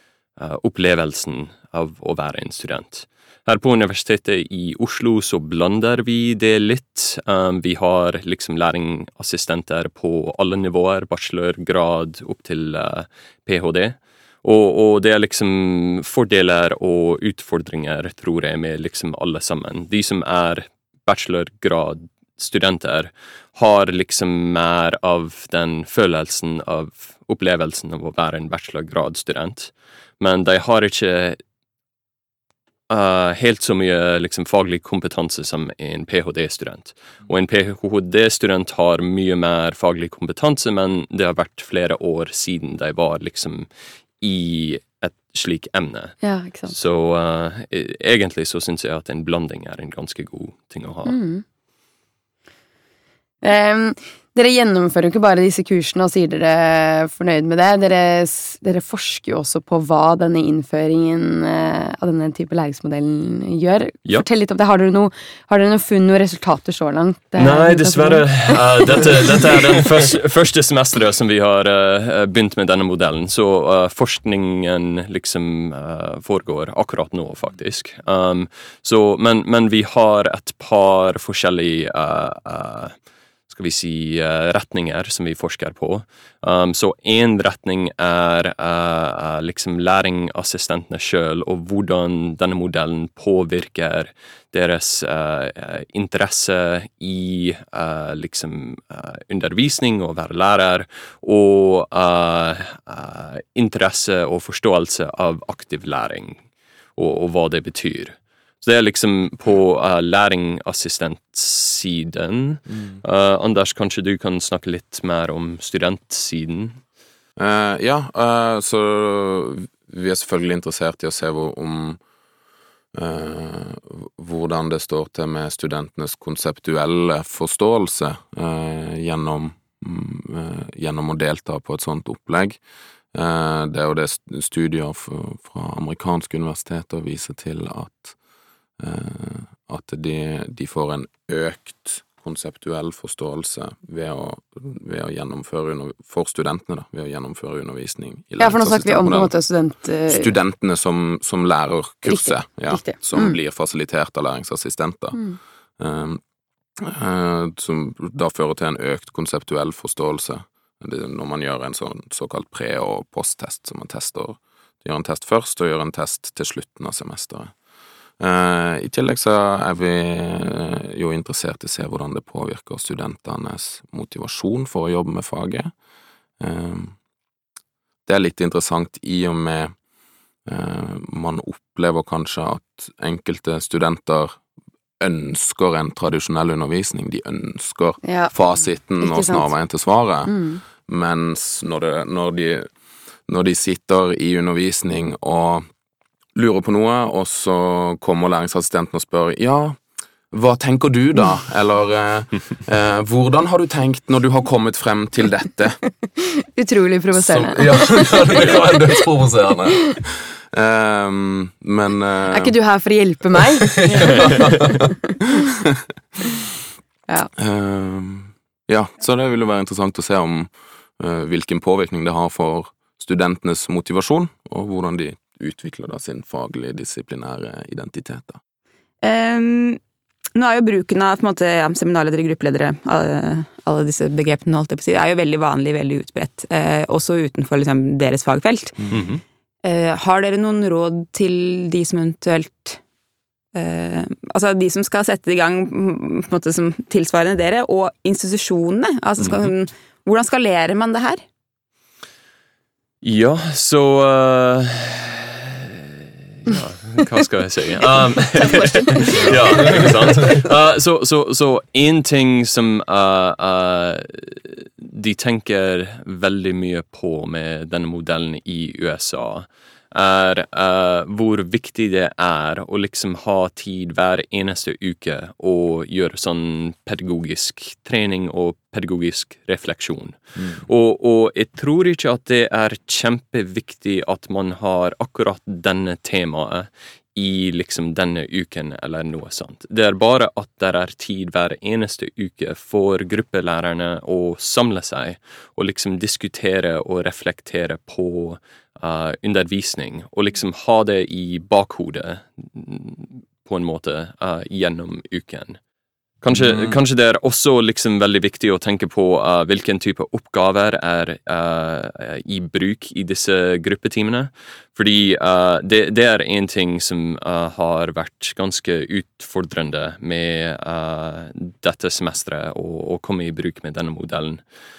opplevelsen av å være en student. Her på Universitetet i Oslo så blander vi det litt. Um, vi har liksom læringassistenter på alle nivåer, bachelorgrad opp til uh, ph.d. Og, og, det er liksom fordeler og utfordringer, tror jeg, med liksom alle sammen. De som er bachelorgradstudenter, har liksom mer av den følelsen av opplevelsen av å være en bachelorgradstudent. Men de har ikke uh, helt så mye liksom, faglig kompetanse som en ph.d.-student. Og en ph.d.-student har mye mer faglig kompetanse, men det har vært flere år siden de var liksom i et slik emne. Ja, ikke sant. Så uh, egentlig så syns jeg at en blanding er en ganske god ting å ha. Mm. Um, dere gjennomfører jo ikke bare disse kursene og sier dere er fornøyd med det. Dere, dere forsker jo også på hva denne innføringen uh, av denne type læringsmodellen gjør. Ja. Fortell litt om det. Har dere noe, har dere noe funn, noen resultater så langt? Uh, Nei, dessverre. Uh, dette, dette, er den første, første semesteret som vi har begynt med denne modellen. Så forskningen liksom foregår akkurat nå, faktisk. Um, så, men, men, vi har et par forskjellige skal vi si, uh, retninger som vi forsker på. Um, så én retning er uh, liksom læringassistentene sjøl, og hvordan denne modellen påvirker deres interesse i liksom undervisning og være lærer, og interesse og forståelse av aktiv læring, og, og hva det betyr. Så det er liksom på uh, læringassistentsiden. Mm. Uh, Anders, kanskje du kan snakke litt mer om studentsiden? Uh, ja, så vi er selvfølgelig interessert i å se hvor, om hvordan det står til med studentenes konseptuelle forståelse gjennom, mm, gjennom å delta på et sånt opplegg. Det er jo det studier fra amerikanske universiteter viser til at Eh, at de, de, får en økt konseptuell forståelse ved å, ved å gjennomføre for studentene, da, ved å gjennomføre undervisning i Ja, for nå snakker vi om på en måte student... Uh... Studentene som, som lærer kurset, riktig, ja, riktig. som mm. blir fasilitert av læringsassistenter. Mm. Um, uh, som da fører til en økt konseptuell forståelse det, når man gjør en sånn såkalt pre- og posttest, som man tester Gjør en test først og gjør en test til slutten av semesteret. Uh, I tillegg så er vi uh, jo interessert i å se hvordan det påvirker studentenes motivasjon for å jobbe med faget. Uh, det er litt interessant i og med man opplever kanskje at enkelte studenter ønsker en tradisjonell undervisning. De ønsker ja, fasiten og snarveien til svaret. Mm. Mens når, det, når, de, når de sitter i undervisning og lurer på noe, og så kommer læringsassistenten og spør ja, hva tenker du da, eller eh, eh, hvordan har du tenkt når du har kommet frem til dette? Utrolig provoserende. Ja, det er dødsprovoserende. Um, men uh, Er ikke du her for å hjelpe meg? ja. Um, ja, så det vil jo være interessant å se om uh, hvilken påvirkning det har for studentenes motivasjon, og hvordan de utvikler da sin faglige, disiplinære identitet. da. Um, nå er jo bruken av på en måte, ja, seminarledere, gruppeledere, alle, alle, disse begrepene, holdt jeg på å si, er jo veldig vanlig, veldig utbredt, eh, også utenfor liksom, deres fagfelt. Mm -hmm. eh, har dere noen råd til de som eventuelt eh, Altså de som skal sette i gang på en måte som tilsvarende dere, og institusjonene? Altså skal, mm -hmm. Hvordan skalerer man det her? Ja, så uh ja, hva skal jeg si? Um, ja, ikke sant? Uh, så, én så en ting som uh, uh, de tenker veldig mye på med denne modellen i USA, er uh, hvor viktig det er å liksom ha tid hver eneste uke og gjøre sånn pedagogisk trening og pedagogisk refleksjon. Mm. Og, og, jeg tror ikke at det er kjempeviktig at man har akkurat denne temaet i liksom denne uken, eller noe sånt. Det er bare at det er tid hver eneste uke for gruppelærerne å samle seg og liksom diskutere og reflektere på uh, undervisning, og liksom ha det i bakhodet på en måte uh, gjennom uken. Kanskje, mm. kanskje, det er også liksom veldig viktig å tenke på uh, hvilken type oppgaver er uh, i bruk i disse gruppetimene. Fordi uh, det, det, er en ting som har vært ganske utfordrende med dette semesteret, å, komme i bruk med denne modellen.